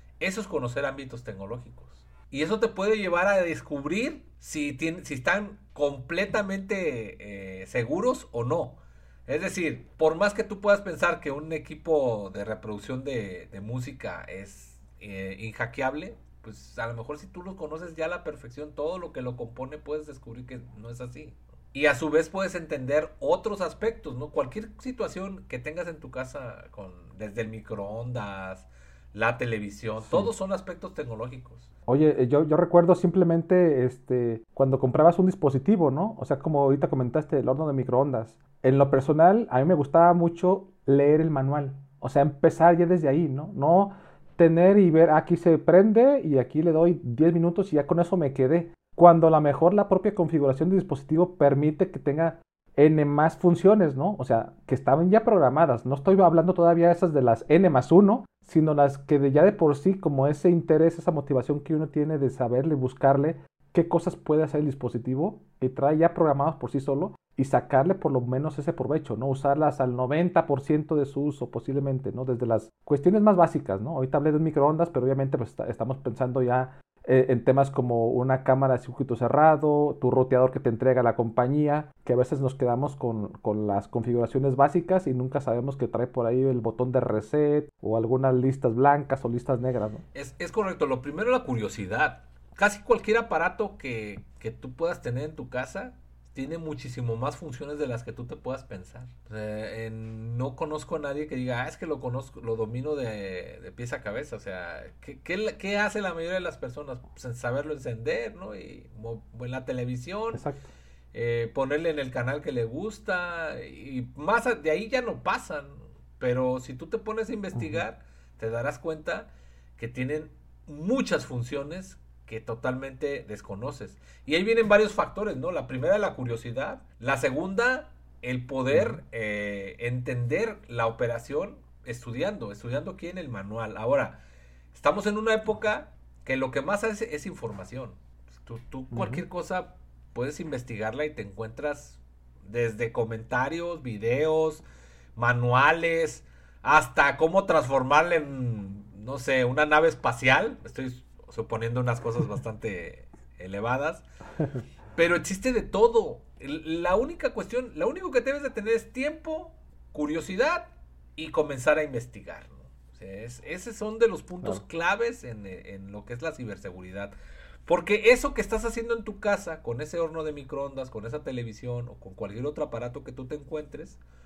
eso es conocer ámbitos tecnológicos. Y eso te puede llevar a descubrir si, si están completamente eh, seguros o no. Es decir, por más que tú puedas pensar que un equipo de reproducción de, música es eh, inhackeable, pues a lo mejor si tú lo conoces ya a la perfección, todo lo que lo compone, puedes descubrir que no es así. Y a su vez puedes entender otros aspectos, ¿no? Cualquier situación que tengas en tu casa, con, desde el microondas, la televisión, todos son aspectos tecnológicos. Oye, eh, yo, yo recuerdo simplemente este, cuando comprabas un dispositivo, ¿no? O sea, como ahorita comentaste, el horno de microondas. En lo personal, a mí me gustaba mucho leer el manual. O sea, empezar ya desde ahí, ¿no? No tener y ver, aquí se prende y aquí le doy 10 minutos y ya con eso me quedé. Cuando a lo mejor la propia configuración del dispositivo permite que tenga N más funciones, ¿no? O sea, que estaban ya programadas. No estoy hablando todavía esas de las N más 1, sino las que de ya de por sí, como ese interés, esa motivación que uno tiene de saberle, buscarle qué cosas puede hacer el dispositivo, y trae ya programados por sí solo, y sacarle por lo menos ese provecho, ¿no? Usarlas al 90% de su uso posiblemente, ¿no? Desde las cuestiones más básicas, ¿no? Ahorita hablé de un microondas, pero obviamente pues estamos pensando ya eh, en temas como una cámara de circuito cerrado, tu roteador que te entrega la compañía, que a veces nos quedamos con, con, las configuraciones básicas y nunca sabemos que trae por ahí el botón de reset o algunas listas blancas o listas negras, ¿no? Es, es correcto, lo primero la curiosidad. Casi cualquier aparato que, que tú puedas tener en tu casa tiene muchísimo más funciones de las que tú te puedas pensar. no conozco a nadie que diga, ah, es que lo conozco, lo domino de, de pies a cabeza. O sea, ¿qué, qué, hace la mayoría de las personas? Pues saberlo encender, ¿no? Y en la televisión, eh, ponerle en el canal que le gusta, y más de ahí ya no pasan. Pero si tú te pones a investigar, te darás cuenta que tienen muchas funciones que totalmente desconoces. Y ahí vienen varios factores, ¿no? La primera, la curiosidad. La segunda, el poder eh, entender la operación estudiando, estudiando aquí en el manual. Ahora, estamos en una época que lo que más hace es información. Tú, cualquier cosa puedes investigarla y te encuentras desde comentarios, videos, manuales, hasta cómo transformarla en, no sé, una nave espacial. Estoy suponiendo unas cosas bastante elevadas. Pero existe de todo. La única cuestión, lo único que debes de tener es tiempo, curiosidad y comenzar a investigar. esos son de los puntos claves en, en, lo que es la ciberseguridad. Porque eso que estás haciendo en tu casa, con ese horno de microondas, con esa televisión o con cualquier otro aparato que tú te encuentres,